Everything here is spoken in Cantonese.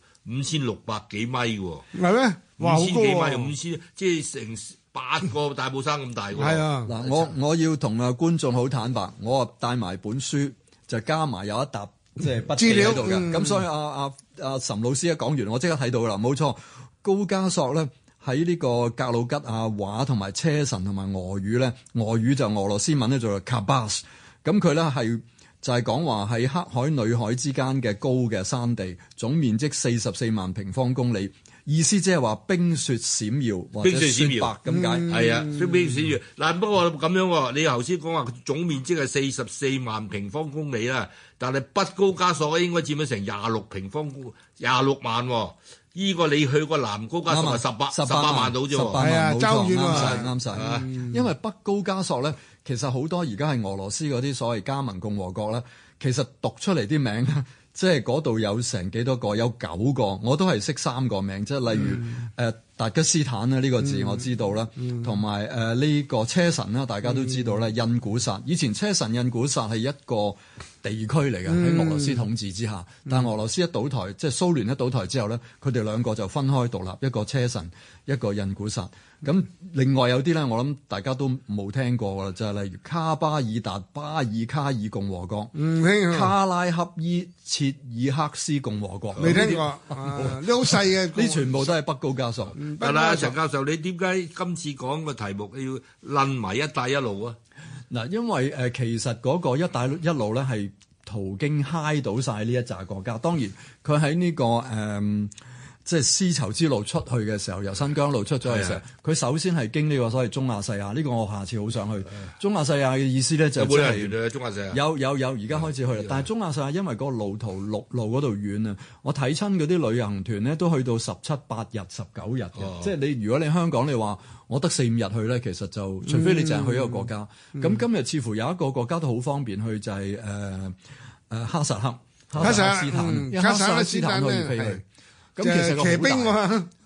五千六百幾米喎，係咩？哇，好五千高啊幾米，喎五，千即係成八個大帽山咁大喎。係，啊，嗱，我我要同啊觀眾好坦白，我啊帶埋本書，就加埋有一沓即係筆記喺度資料嗯嘅。咁所以啊啊啊岑老師一講完，我即刻睇到啦，冇錯。高加索咧喺呢個格魯吉亞話同埋車臣同埋俄語咧，俄語就俄羅斯文咧就 Kabas，咁佢咧係。就係講話喺黑海、裏海之間嘅高嘅山地，總面積四十四萬平方公里，意思即係話冰雪閃耀或者冰雪閃雪白耀咁解。嗯係啊，所以比起住嗱，不過咁樣喎，你頭先講話總面積係四十四萬平方公里啦，但係北高加索應該佔咗成廿六平方公廿六萬喎。依個你去過南高加索係十八啊十八萬到啫18喎，啊萬係啊冇錯周遠啱啊晒啱晒。因為北高加索咧，其實好多而家係俄羅斯嗰啲所謂加盟共和國啦，其實讀出嚟啲名咧， 即係嗰度有成幾多個，有九個，我都係識三個名，即係例如誒、嗯呃、達吉斯坦啦呢個字我知道啦，同埋誒呢個車臣啦，大家都知道啦，嗯印古薩。以前車臣印古薩係一個地區嚟嘅，嗯喺俄羅斯統治之下，但俄羅斯一倒台，即係蘇聯一倒台之後咧，佢哋兩個就分開獨立，一個車臣，一個印古薩。咁另外有啲咧，我諗大家都冇聽過㗎啦，就係、例如卡巴爾達巴爾卡爾共和國、唔興啊，卡拉恰伊切爾克斯共和國，未呢聽過， 嗯啊你好細嘅，啲呢全部都係北高加索。係啦，陳教授，你點解今次講個題目要論埋一帶一路啊？嗱，因為誒、呃其實嗰個一帶一路咧係途經嗨到晒呢一紮國家，當然佢喺呢個誒、嗯即係絲綢之路出去嘅時候，由新疆路出咗去嘅時係，候啊佢首先係經呢個所謂中亞細亞，呢、個我下次好想去。中亞細亞嘅意思咧就啊有即冇係人員去中亞社啊？有有有，而家開始去啦。但係中亞世界因為嗰個路途陸路嗰度遠啊，我睇親嗰啲旅行團咧都去到十七八日、十九日嘅。哦即係你如果你香港你話我得四五日去咧，其實就除非你淨係去一個國家。咁、今日似乎有一個國家都好方便去，就係誒誒哈薩克、哈薩克斯坦，嗯因為哈薩克哈薩克斯斯坦坦可以飛咧去。咁就其係實個好騎兵大喎，啊